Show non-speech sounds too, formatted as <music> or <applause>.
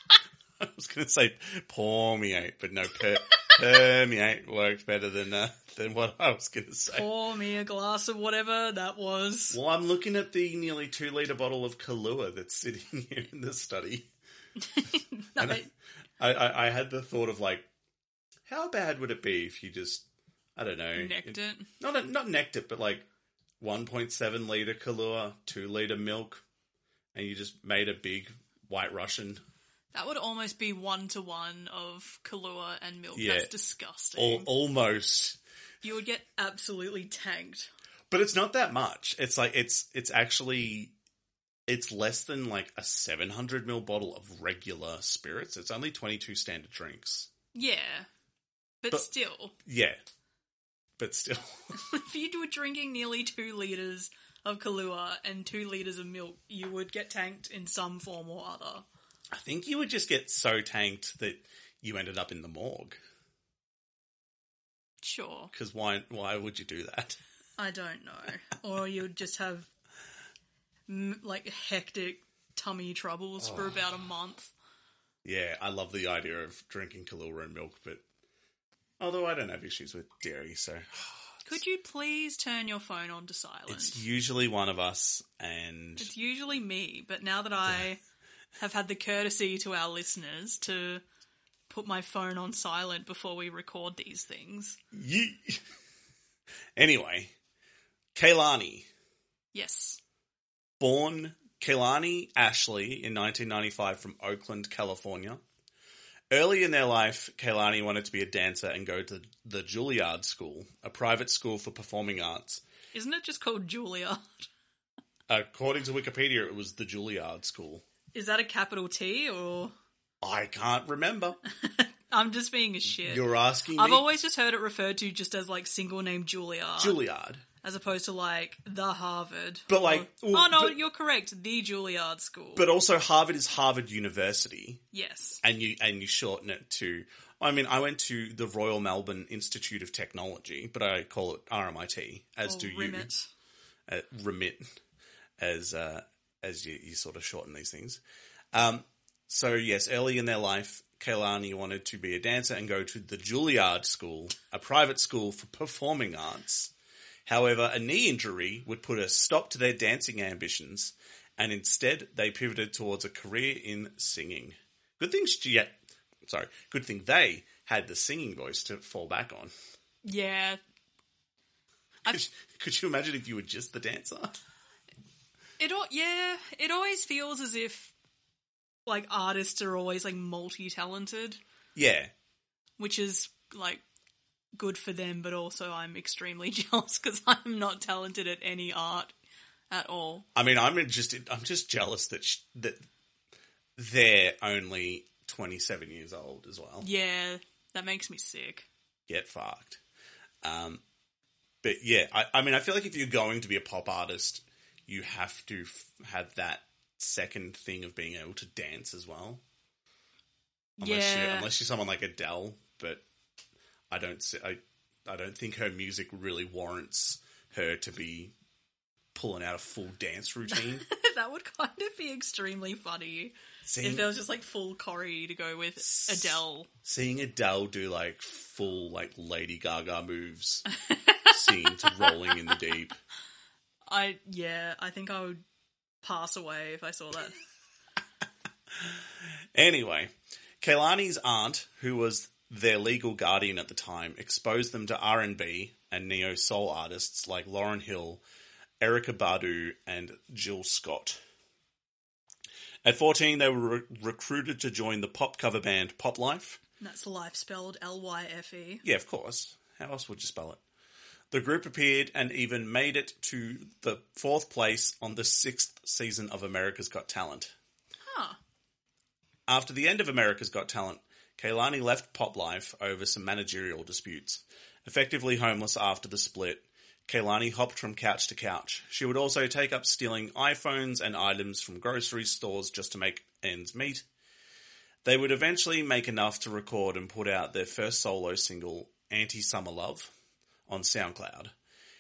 I was going to say permeate, but no, per- permeate worked better than uh, than what I was going to say. Pour me a glass of whatever that was. Well, I'm looking at the nearly two liter bottle of Kahlua that's sitting <laughs> here in the study. <laughs> And I, Like, I, I, I had the thought of like, how bad would it be if you just, I don't know, Necked it. Not not necked it, but like 1.7 liter Kahlua, two liter milk, and you just made a big white Russian, That would almost be one to one of Kahlua and milk. Yeah. That's disgusting. or almost. you would get absolutely tanked. But it's not that much. It's like it's it's actually. It's less than like a 700 ml bottle of regular spirits. It's only 22 standard drinks. Yeah. But, But- still, <laughs> Yeah. But still. if you were drinking nearly two litres of Kahlua and two liters of milk, you would get tanked in some form or other. I think you would just get so tanked that you ended up in the morgue. Sure, Because why? Why would you do that? <laughs> I don't know, or you'd just have m- like hectic tummy troubles for about a month. Yeah, I love the idea of drinking Kahlua and milk, but although I don't have issues with dairy, so Could you please turn your phone on to silent? it's usually one of us. And It's usually me, but now that I have had the courtesy to our listeners to put my phone on silent before we record these things. you, <laughs> anyway, Kailani, Yes. born Kailani Ashley in 1995 from Oakland, California. Early in their life, Kailani wanted to be a dancer and go to the Juilliard School, a private school for performing arts. Isn't it just called Julia? According to Wikipedia, it was the Juilliard School. Is that a capital T or I can't remember. I'm just being a shit. You're asking I've me. always just heard it referred to just as like single name Julia, Juilliard. as opposed to like the Harvard. But, like, Or- well, oh no, but- you're correct. The Juilliard School. But also Harvard is Harvard University yes, and you and you shorten it to I mean I went to the Royal Melbourne Institute of Technology, but I call it RMIT as Or do you. Rimmett. Uh, remit as uh, as you, you sort of shorten these things. Um, so yes, early in their life, Kailani wanted to be a dancer and go to the Juilliard School, a private school for performing arts. However, a knee injury would put a stop to their dancing ambitions, and instead they pivoted towards a career in singing. Good thing she, yeah, sorry, good thing they had the singing voice to fall back on. Yeah, Could, you- <laughs> could you imagine if you were just the dancer? It all, yeah, it always feels as if like artists are always like multi-talented, Yeah, which is like good for them, but also I'm extremely <laughs> jealous because I'm not talented at any art at all. I mean, I'm just I'm just jealous that sh- that they're only 27 years old as well. Yeah, that makes me sick. Get fucked. Um, but yeah, I, I mean, I feel like if you're going to be a pop artist, you have to f- have that second thing of being able to dance as well. Unless you, yeah, unless you're someone like Adele, but I don't see, I I don't think her music really warrants her to be pulling out a full dance routine. <laughs> that would kind of be extremely funny Seeing- if there was just like full Corey to go with Adele. seeing Adele do like full like Lady Gaga moves, singing to "Rolling in the Deep." I yeah, I think I would pass away if I saw that. Anyway, Kailani's aunt, who was their legal guardian at the time, exposed them to R and B and neo soul artists like Lauren Hill, Erica Badu, and Jill Scott. At 14, they were re- recruited to join the pop cover band Pop Life. And that's life spelled L Y F E. Yeah, of course. How else would you spell it? The group appeared and even made it to the fourth place on the sixth season of America's Got Talent. Huh. After the end of America's Got Talent, Kailani left pop life over some managerial disputes. Effectively homeless after the split, Kailani hopped from couch to couch. She would also take up stealing iPhones and items from grocery stores just to make ends meet. They would eventually make enough to record and put out their first solo single, Anti Summer Love, on SoundCloud.